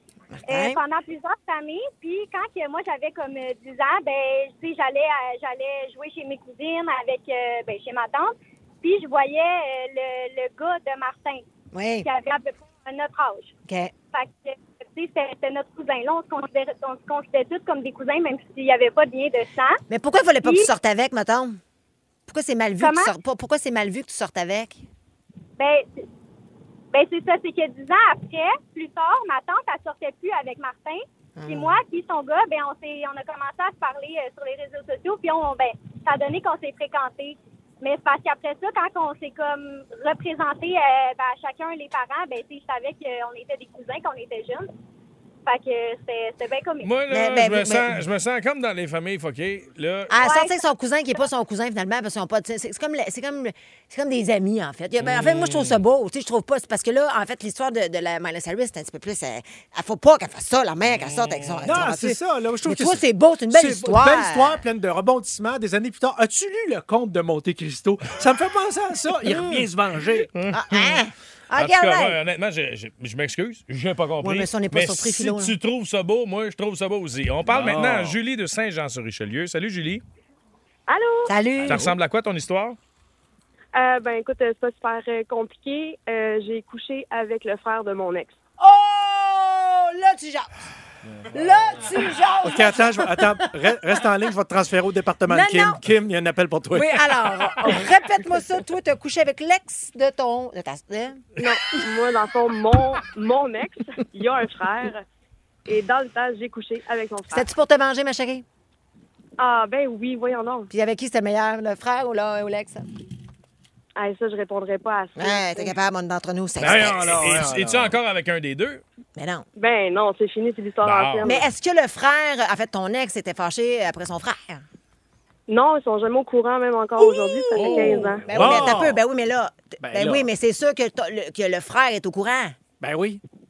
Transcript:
Martin. euh, pendant plusieurs années, puis quand que moi j'avais comme euh, 10 ans, ben tu sais j'allais à- j'allais jouer chez mes cousines avec euh, ben, chez ma tante, puis je voyais euh, le, le gars de Martin Oui. qui avait à peu près notre âge. OK. Fait que, tu sais, c'était- c'était notre cousin. Là, on se considérait, on se considérait tous comme des cousins, même s'il n'y avait pas de lien de sang. Mais pourquoi il fallait pas que Oui. tu sortes avec, mettons? Pourquoi c'est mal vu que Comment? tu sortes pas? Pourquoi c'est mal vu que tu sortes avec? Ben, c'est- ben c'est ça. C'est que dix ans après, plus tard, ma tante, elle sortait plus avec Martin. Ah. Hum. Puis moi, puis son gars, ben, on, s'est- on a commencé à se parler euh, sur les réseaux sociaux. Puis on, ben, ça a donné qu'on s'est fréquentés. Mais c'est parce qu'après ça, quand on s'est comme représenté euh, ben, à chacun les parents, ben, tu sais, je savais qu'on était des cousins, qu'on était jeunes. Fait que c'était c'était bien comique. Moi, là, Mais- je, me mais- sens, mais- je me sens comme dans les familles fuckées. Là, À Ouais. Ah, sortir avec son cousin qui n'est pas son cousin, finalement, parce qu'ils ont pas. de- C'est c'est comme, le- c'est comme, c'est comme des amis, en fait. Il y a- ben, en fait, moi, je trouve ça beau. Tu sais, je trouve pas. C'est parce que là, en fait, l'histoire de, de la Miley Cyrus, c'est un petit peu plus. Elle, elle faut pas qu'elle fasse ça, la mère, qu'elle sorte avec son. Non, son- c'est ça. Là, je trouve Mais que toi, c'est beau, c'est une belle histoire. Une belle histoire pleine de rebondissements des années plus tard. As-tu lu le conte de Monte Cristo? Ça me fait penser à ça. Il revient se venger. Ah, hein? Hmm. OK, en tout cas, all right. ouais, honnêtement, je, je- je m'excuse, je n'ai pas compris. Ouais, mais ça, on n'est pas surpris, si Philo, hein. tu trouves ça beau, moi, je trouve ça beau aussi. On parle maintenant à Julie de Saint-Jean-sur-Richelieu. Salut, Julie. Allô? Salut. Ça ressemble à quoi, ton histoire? Euh, ben écoute, euh, c'est pas super euh, compliqué. Euh, j'ai couché avec le frère de mon ex. Oh! Là, tu jases. Là, tu jases. OK, attends, je vais- attends, re- reste en ligne, je vais te transférer au département Non, de Kim. non. Kim, il y a un appel pour toi. Oui, alors, répète-moi ça. Toi, t'as couché avec l'ex de ton. De ta... hein? Non, moi, dans le fond, mon, mon ex, il a un frère. Et dans le temps, j'ai couché avec mon frère. C'était-tu pour te manger, ma chérie? Ah ben oui, voyons donc. Puis avec qui c'était meilleur, le frère ou, la- ou l'ex? Ah, ça, je répondrais pas à ça. Ouais, t'es capable, on est entre nous, ça D'ailleurs, existe. et- et- Es-tu encore avec un des deux? Mais non. Ben non, c'est fini, c'est l'histoire Bon. ancienne. Mais est-ce que le frère, en fait, ton ex était fâché après son frère? Non, ils sont jamais au courant, même encore aujourd'hui, ça fait 15 ans. Ben Bon. oui, mais t'as peu. Ben oui, mais là. t- Ben, Ben là. oui, mais c'est sûr que, t'as- le, que le frère est au courant. Ben oui.